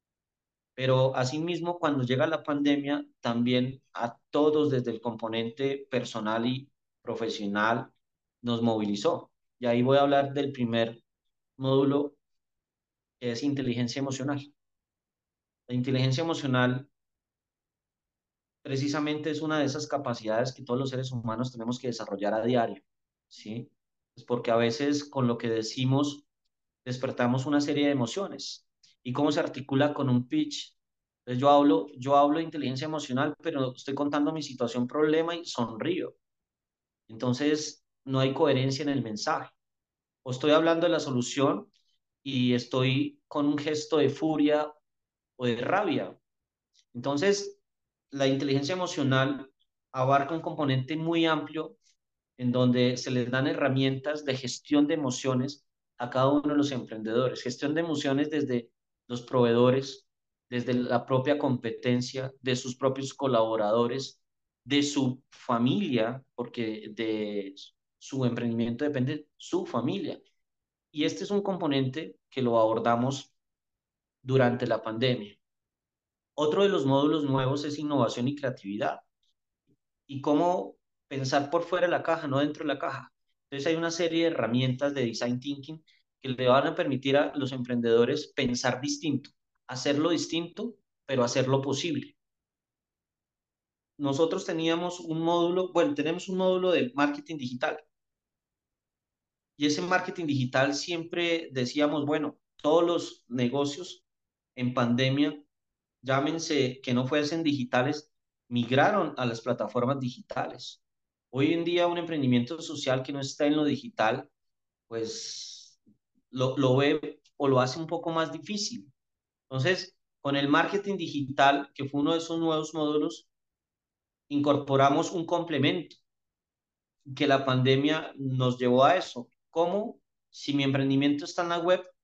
Pero asimismo, cuando llega la pandemia, también a todos desde el componente personal y profesional nos movilizó. Y ahí voy a hablar del primer módulo, que es inteligencia emocional. La inteligencia emocional precisamente es una de esas capacidades que todos los seres humanos tenemos que desarrollar a diario, ¿sí? Es porque a veces con lo que decimos despertamos una serie de emociones. ¿Y cómo se articula con un pitch? Entonces yo hablo, yo hablo de inteligencia emocional, pero estoy contando mi situación, problema y sonrío. Entonces no hay coherencia en el mensaje. O estoy hablando de la solución y estoy con un gesto de furia o de rabia. Entonces, la inteligencia emocional abarca un componente muy amplio en donde se les dan herramientas de gestión de emociones a cada uno de los emprendedores. Gestión de emociones desde los proveedores, desde la propia competencia, de sus propios colaboradores, de su familia, porque de su emprendimiento depende su familia. Y este es un componente que lo abordamos durante la pandemia. Otro de los módulos nuevos es innovación y creatividad. Y cómo pensar por fuera de la caja, no dentro de la caja. Entonces hay una serie de herramientas de design thinking que le van a permitir a los emprendedores pensar distinto, hacerlo distinto, pero hacerlo posible. Nosotros teníamos un módulo, bueno, tenemos un módulo de marketing digital. Y ese marketing digital siempre decíamos, bueno, todos los negocios en pandemia llámense que no fuesen digitales, migraron a las plataformas digitales. Hoy en día un emprendimiento social que no está en lo digital, pues lo, lo ve o lo hace un poco más difícil. Entonces, con el marketing digital, que fue uno de esos nuevos módulos, incorporamos un complemento que la pandemia nos llevó a eso. ¿Cómo? Si mi emprendimiento está en la web,